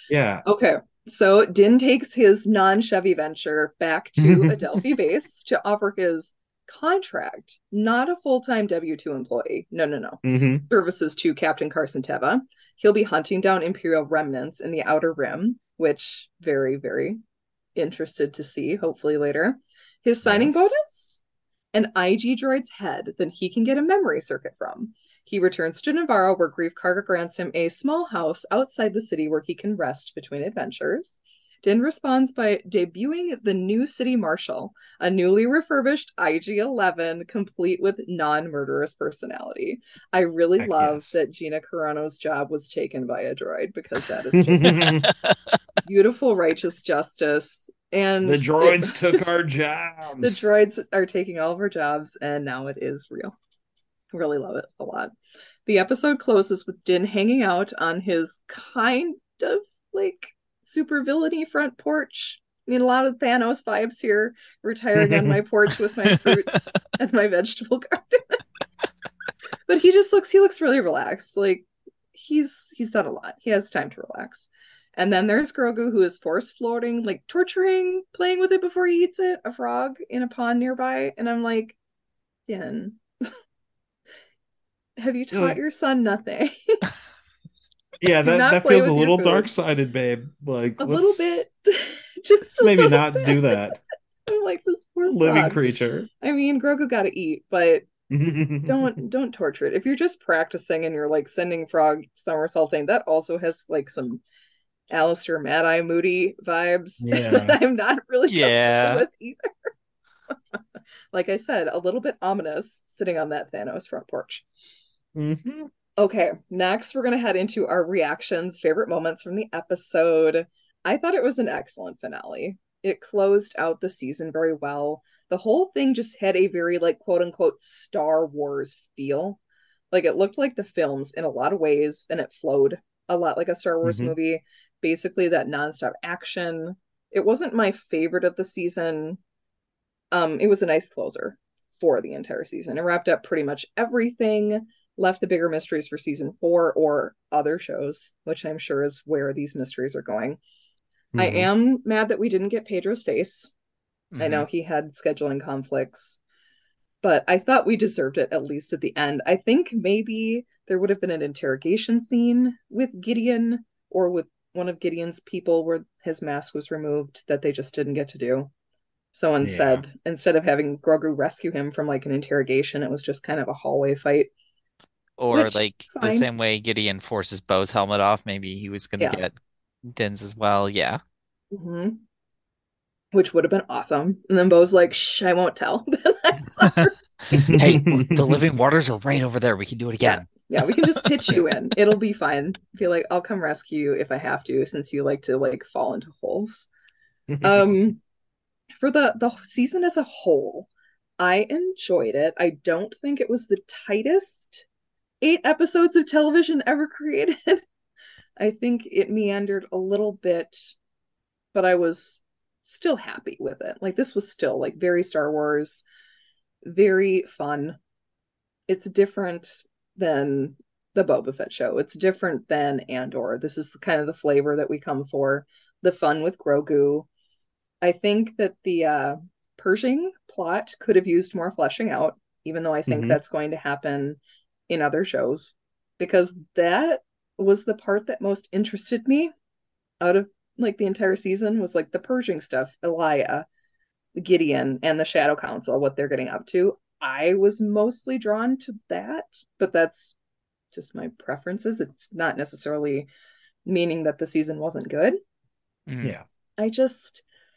Yeah. Okay, so Din takes his non-Chevy Venture back to Adelphi base to offer his contract, not a full-time W-2 employee. No, no, no. hmm Services to Captain Carson Teva. He'll be hunting down Imperial remnants in the Outer Rim, which very, very interested to see, hopefully later. His signing Yes. bonus? An IG droid's head that he can get a memory circuit from. He returns to Nevarro, where Greef Karga grants him a small house outside the city where he can rest between adventures. Din responds by debuting the new City Marshal, a newly refurbished IG 11 complete with non murderous personality. I really Heck love yes. that Gina Carano's job was taken by a droid because that is just beautiful, righteous justice. And the it- droids took our jobs. the droids are taking all of our jobs, and now it is real. Really love it a lot. The episode closes with Din hanging out on his kind of like super villainy front porch. I mean, a lot of Thanos vibes here. Retiring on my porch with my fruits and my vegetable garden. but he just looks he looks really relaxed. Like he's he's done a lot. He has time to relax. And then there's Grogu who is force floating, like torturing, playing with it before he eats it, a frog in a pond nearby. And I'm like, Din, have you taught your son nothing? Yeah, that, that feels a little dark sided, babe. Like a let's, little bit. Just a maybe not bit. do that. I'm like this poor Living frog. creature. I mean, Grogu gotta eat, but don't don't don't torture it. If you're just practicing and you're like sending frog somersaulting, that also has like some Alastor Mad Eye Moody vibes Yeah. that I'm not really Yeah. with either. like I said, a little bit ominous sitting on that Thanos front porch. hmm Okay, next we're gonna head into our reactions, favorite moments from the episode. I thought it was an excellent finale. It closed out the season very well. The whole thing just had a very like quote unquote Star Wars feel. Like it looked like the films in a lot of ways, and it flowed a lot like a Star Wars Mhm. movie. Basically, that nonstop action. It wasn't my favorite of the season. Um, it was a nice closer for the entire season. It wrapped up pretty much everything left the bigger mysteries for season four or other shows, which I'm sure is where these mysteries are going. I Mhm. am mad that we didn't get Pedro's face. I Mhm. know he had scheduling conflicts, but I thought we deserved it at least at the end. I think maybe there would have been an interrogation scene with Gideon or with one of Gideon's people where his mask was removed that they just didn't get to do. So instead, instead of having Grogu rescue him from like an interrogation, it was just kind of a hallway fight. Or Which, like the same way Gideon forces Bo's helmet off, maybe he was gonna Yeah. get Din's as well. Yeah. hmm Which would have been awesome. And then Bo's like, shh, I won't tell. Then I saw her. Hey, the living waters are right over there. We can do it again. Yeah, we can just pitch you in. It'll be fine. Feel like I'll come rescue you if I have to, since you like to like fall into holes. Um, for the the season as a whole, I enjoyed it. I don't think it was the tightest eight episodes of television ever created. I think it meandered a little bit, but I was still happy with it. Like this was still like very Star Wars, very fun. It's different than the Boba Fett show. It's different than Andor. This is the kind of the flavor that we come for. The fun with Grogu. I think that the uh, Pershing plot could have used more fleshing out, even though I think Mhm. that's going to happen in other shows, because that was the part that most interested me out of like the entire season was like the Pershing stuff, Elia, Gideon, and the Shadow Council, what they're getting up to. I was mostly drawn to that, but that's just my preferences. It's not necessarily meaning that the season wasn't good. Mhm. Yeah. I just